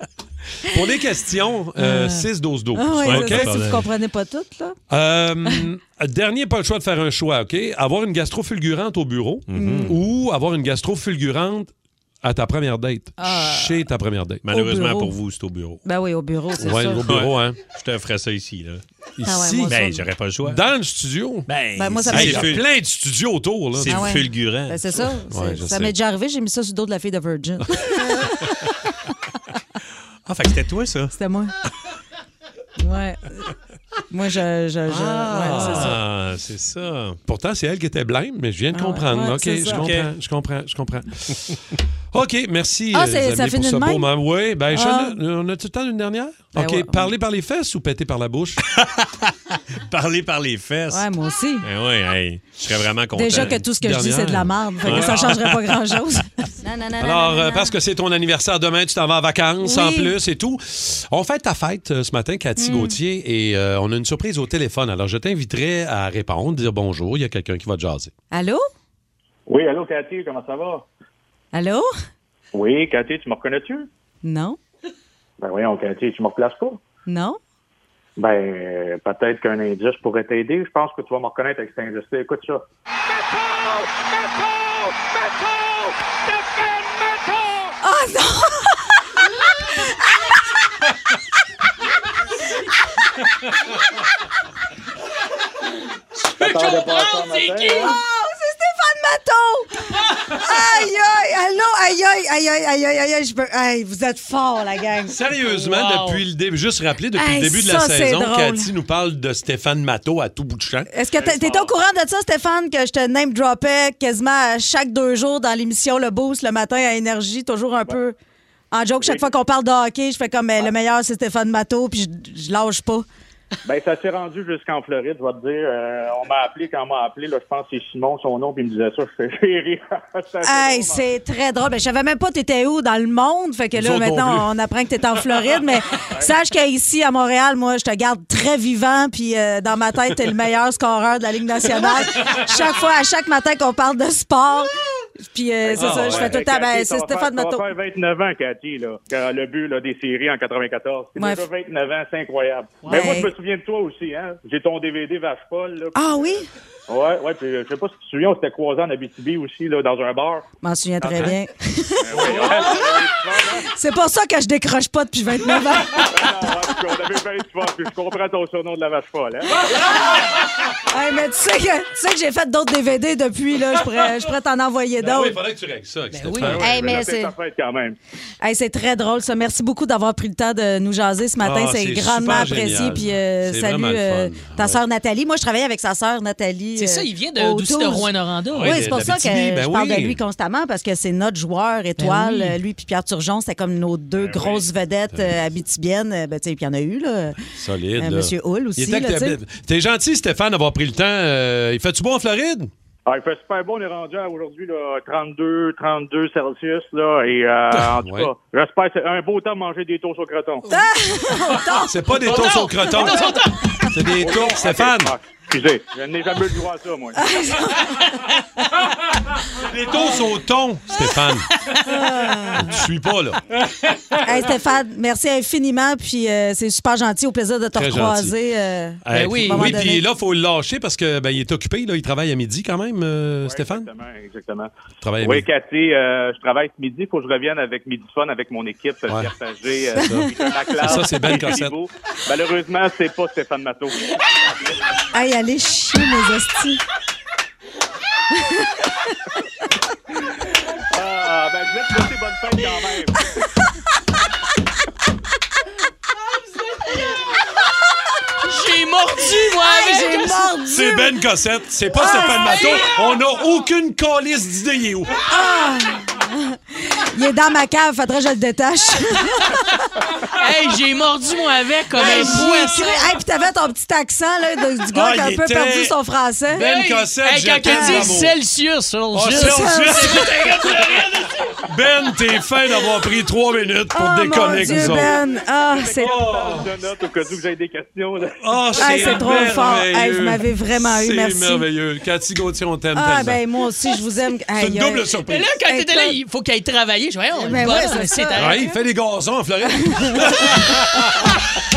Pour les questions, euh, 6-12-12. Ah ouais, OK? c'est ça, si vous comprenez pas tout, là. Euh, dernier, pas le choix de faire un choix, OK? Avoir une gastro fulgurante au bureau Mhm. ou avoir une gastro fulgurante à ta première date, Ah. chez ta première date. Malheureusement bureau. pour vous, c'est au bureau. Ben oui, au bureau, c'est Ouais, sûr. au bureau, hein? Je te ferais ça ici, là. Ah ouais, Ici, moi, ça- Ben, j'aurais pas le choix. dans le studio. Ben, moi, ça c'est Hey, il y a ful- plein de studios autour, là. C'est Ah ouais. fulgurant. Ben, c'est ça. C'est- Ouais, je ça sais. m'est déjà arrivé, j'ai mis ça sur le dos de la fille de Virgin. Ah, fait que c'était toi, ça. C'était moi. Ouais. Moi, je. je, je- ouais, c'est ça. Ah, c'est ça. Pourtant, c'est elle qui était blême, mais je viens de Ah ouais, comprendre. ouais, OK, c'est je ça. comprends, OK. je comprends, je comprends. OK, merci, Ah, euh, c'est- les ça amis, finit pour ce de beau même? moment. Oui, Ah. ben, Sean, on a-tu le temps d'une dernière? Ben OK, ouais. parler par les fesses ou péter par la bouche? Parler par les fesses. Ouais, moi aussi. Ben oui, hey, je serais vraiment content. Déjà que tout ce que je dis, Dernière. c'est de la merde. Fait que ça changerait pas grand-chose. Non, non, Ah, non, Alors, euh, parce que c'est ton anniversaire demain, tu t'en vas en vacances Oui. Hmm. en plus et tout. On fête ta fête euh, ce matin, Cathy Gauthier, et euh, on a une surprise au téléphone. Alors, je t'inviterai à répondre, dire bonjour. Il y a quelqu'un qui va te jaser. Allô? Oui, allô, Cathy, comment ça va? Allô? Oui, Cathy, tu me reconnais-tu? Non? Ben voyons, Cathy, tu me replaces pas. Non? Ben, euh, peut-être qu'un indice pourrait t'aider. Je pense que tu vas me reconnaître avec cet indice-là. Écoute ça. Oh non! T'attendais pas à ça ce matin, hein? Oh, c'est Stéphane Matteau! Aïe, aïe, allô, aïe, aïe, aïe, aïe, aïe, aïe, aïe, aïe, je peux... Aïe, vous êtes forts, la gang. Sérieusement, Wow. depuis le début, juste rappeler, depuis Hey, le début de la ça, c'est saison, drôle. Cathy nous parle de Stéphane Matteau à tout bout de champ. Est-ce que t'es- t'étais au courant de ça, Stéphane, que je te name-droppais quasiment à chaque deux jours dans l'émission Le Boost le matin à Énergie, toujours un peu en joke. Chaque fois qu'on parle de hockey, je fais comme eh, le meilleur, c'est Stéphane Matteau, puis je, je lâche pas. Ben, ça s'est rendu jusqu'en Floride, je vais te dire. Euh, on m'a appelé quand on m'a appelé. Là, je pense que c'est Simon, son nom, puis il me disait ça. Je fais j'ai ri. Ça, c'est hein. Hey, c'est très drôle. Ben, je savais même pas t'étais où dans le monde. Fait que Nous là, autres non maintenant, on apprend que t'es en Floride. mais sache qu'ici, à Montréal, moi, je te garde très vivant. Puis euh, dans ma tête, t'es le meilleur scoreur de la Ligue nationale. chaque fois, à chaque matin qu'on parle de sport. Puis euh, c'est Ah, ça, je ouais. fais tout le temps. Ben, Cathy, c'est ça va Stéphane faire- Matteau. Ça va faire 29 ans, Cathy, là, quand le but là, des séries en 94. C'est Ouais. déjà 29 ans, c'est incroyable. Ouais. Mais moi, je me souviens de toi aussi. hein. J'ai ton DVD Vache Folle. là. Ah oui? Ouais, ouais. Puis, euh, je sais pas si tu te souviens, on s'était croisés en Abitibi aussi, là, dans un bar. M'en souviens très bien. Eh Ouais, ouais. C'est pour ça que je décroche pas depuis 29 ans. on avait fait tu vois, puis je comprends ton surnom de la Vache Folle. hein. Hey, mais tu sais que, tu sais que j'ai fait d'autres DVD depuis, là. Je pourrais, je pourrais t'en envoyer Ben d'autres. oui, il faudrait que tu règles ça. avec Stéphane. oui. Euh, Hey, mais c'est- Ça fait quand même. Hey, c'est très drôle, ça. Merci beaucoup d'avoir pris le temps de nous jaser ce matin. Ah, c'est c'est grandement super apprécié. génial. Puis euh, C'est salut vraiment le fun. euh, ta Ouais. sœur Nathalie. Moi, je travaille avec sa sœur Nathalie. C'est ça, euh, il vient de- au d'aussi de 12. Rouyn-Noranda. Oui, Ouais, c'est pour de- ça que d'Abitibi, ben je parle oui. de lui constamment parce que c'est notre joueur étoile. Ben oui. Euh, Lui puis Pierre Turgeon, c'était comme nos deux grosses vedettes euh, habitibiennes. Euh, Ben, tu sais, puis il y en a eu, là. Solide. Euh, là. Monsieur Hull Il aussi, était là, tu sais. que t'es- T'es gentil, Stéphane, d'avoir pris le temps. Euh, il fait-tu beau en Floride? Ah, il fait super beau, on est rendu à aujourd'hui là, 32, 32 Celsius là, et euh, en tout Ouais. cas, j'espère que c'est un beau temps de manger des tours au croton. C'est pas des Oh, tours au croton. C'est des tours, Stéphane. Ah, Excusez, je n'ai jamais eu le droit à ça, Ah. moi. Des tours au thon, Stéphane. Tu suis pas, là. Hey, Stéphane, merci infiniment. Puis euh, c'est super gentil. Au plaisir de te Très recroiser. euh, Eh, à puis- un moment oui, donné. puis là, il faut le lâcher parce que ben, il est occupé. Là, il travaille à midi quand même, euh, Stéphane. Exactement, exactement. Il travaille à Oui, midi. Cathy, euh, je travaille ce midi, il faut que je revienne avec Midi Fun avec mon équipe, Ouais. Pierre Sager, C'est ça. Michel McLeod, C'est ça, c'est Ben Philippe Cossette. Thibault. Malheureusement, c'est pas Stéphane Matteau. Hey, allez chier, mes hosties. Ah, ben, je vais te souhaiter bonne fête quand même. J'ai mordu, moi, Hey, avec- j'ai mordu. Eh C'est Ben Cossette, c'est Ah, pas Stéphane Matteau. On n'a aucune calice d'idée il est où. Ah! Il est dans ma cave, faudrait que je le détache. Hey, j'ai mordu, moi, avec, comme un poisson. Hey, puis t'avais ton petit accent là, de- du gars Ah, qui a un il peu était perdu son français. Ben Cossette, Hey, quand je t'aime, elle dit d'amour. Ah, Celsius, Oh, Celsius. Ben, t'es fin d'avoir pris trois minutes pour Oh, mon déconner avec Dieu, nous autres. Ben. Ah, c'est... Je note au cas où j'ai des questions. là. Hey, c'est trop fort. Hey, vous m'avez vraiment eu, merci. Ah, C'est merveilleux. Cathy Gauthier, on t'aime Ah, tellement. ben moi aussi, je vous aime. C'est Aïe, une double aïe. surprise. Mais là, quand t'étais là, il faut qu'elle travaille. Je voyais, on Ben euh, le ouais, bosse, c'est c'est ça. arrêté. Ouais, il fait des gazons en Floride.